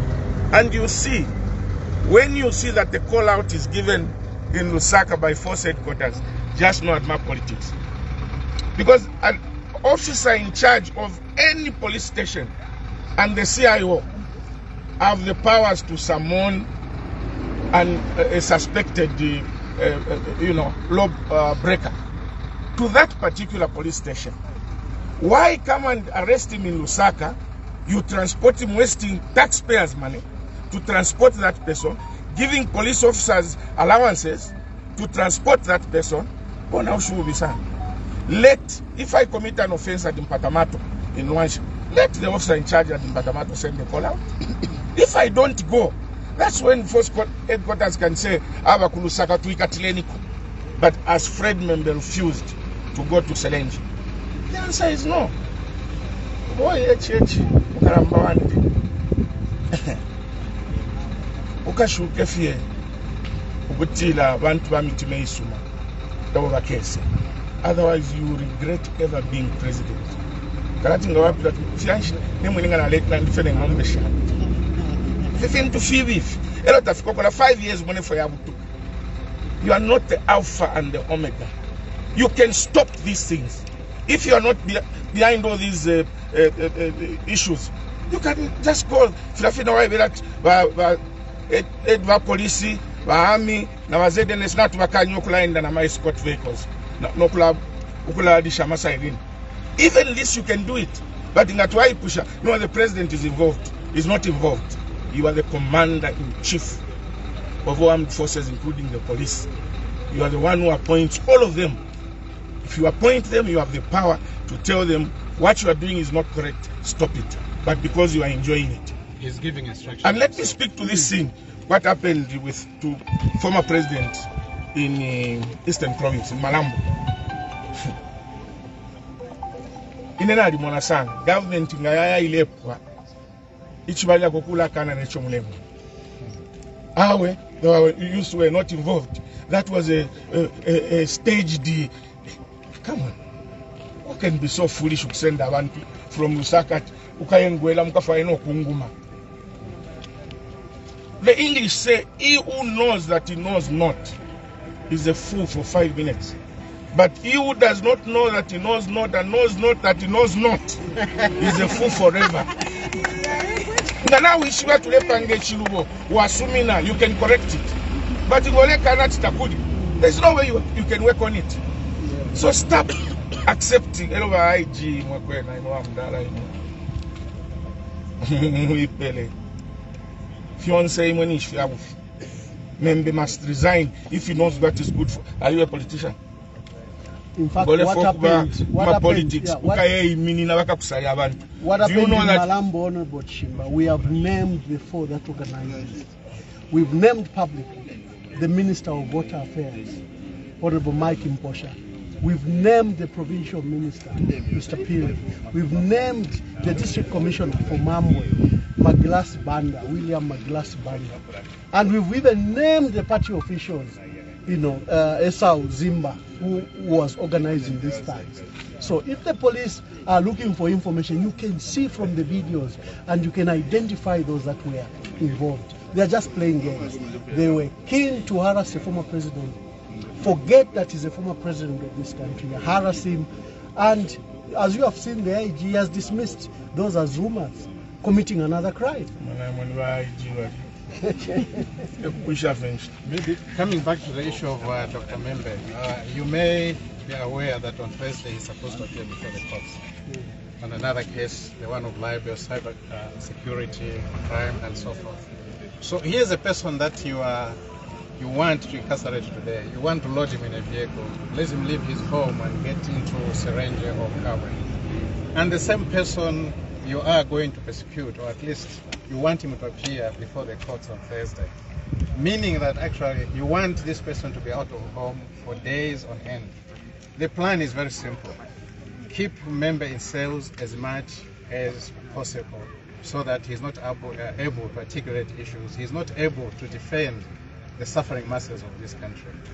And you see, when you see that the call out is given in Lusaka by force headquarters, just know at my politics. Because an officer in charge of any police station and the CIO have the powers to summon an, a suspected, uh, uh, you know, law uh, breaker to that particular police station. Why come and arrest him in Lusaka? You transport him wasting taxpayers' money to transport that person, giving police officers allowances to transport that person. Oh, now she will be son. Let, if I commit an offense at Mpatamatu in Wanshi, let the officer in charge at Mpatamatu send the call out. if I don't go, that's when force headquarters can say, Aba kulusaka tuikatileniku. But as Fred M'membe refused to go to Selenji? The answer is no. Moyechech ukarambawandi ukashuke fye ukutila abantu bami isuma. Labo bakhese otherwise you regret ever being president. Kakati ngawapila na nemwene nganaletna ndifene ngambeshana fifteen to five ifi elo tafika kona five years mone fo yabutuka you are not the alpha and the omega. You can stop these things. If you are not be behind all these uh, uh, uh, uh, issues you can just call filafina waibera polisi ba army na ba ZNS natu bakanya okulaenda na my escort vehicles Na- nokula okuladisha amasairini even this you can do it but in nga twaipusha no the president is involved is not involved. You are the commander in chief of armed forces including the police. You are the one who appoints all of them if you appoint them you have the power to tell them what you are doing is not correct. Stop it. But because you are enjoying it. He's giving instructions. and let me speak to this thing what happened with to former president in uh, eastern province in malambo? Inena ali mwana sana government nga yayayilepwa ichibalira kokulakana nechomulembe awe they were used to were not involved. That was a, a, a, a staged come on. Who can be so foolish ukusenda abantu from lusaka the english say he who knows that he knows not is a fool for five minutes. But he who does not know that he knows not and knows not that he knows not is a fool forever. Nga nawe ishiba tulepanga ekilubo wasumina you can correct it. But ngolekana kitakuli there's no way you, you can work on it so stop accepting. Ba ig mwakwena ino wa mdala ino muipele fiance imwe nishi yabufi member must resign. If he knows what is good for are you a politician? In fact, what happened, what happened, politics. yeah, what, what Do you know in that- Malambo, Honorable Chimba, we have named before that organization. We've named publicly the Minister of Water Affairs, Honorable Mike Mposha. We've named the Provincial Minister, Mr. Pili. We've named the District Commissioner for Mambwe, Maglas Banda, William Maglas Banda. And we've even named the party officials, you know, uh, Esau Zimba, who was organizing these times. So if the police are looking for information, you can see from the videos and you can identify those that were involved. They are just playing games. They were keen to harass the former president forget that he's a former president of this country, harass him, and as you have seen, the IG has dismissed those as rumors, committing another crime. Wali. Ekukwisha finished. Maybe coming back to the issue of uh, Dr. M'membe, uh, you may be aware that on Thursday he's supposed to appear before the courts on another case, the one of libel, cyber uh, security, crime, and so forth. So here's a person that you are you want to incarcerate today. You want to lodge him in a vehicle, let him leave his home and get into Serenje or Kabwe. And the same person you are going to persecute, or at least you want him to appear before the courts on Thursday. Meaning that actually you want this person to be out of home for days on end. The plan is very simple. Keep M'membe in cells as much as possible so that he's not able, uh, able to articulate issues. He's not able to defend the suffering masses of this country.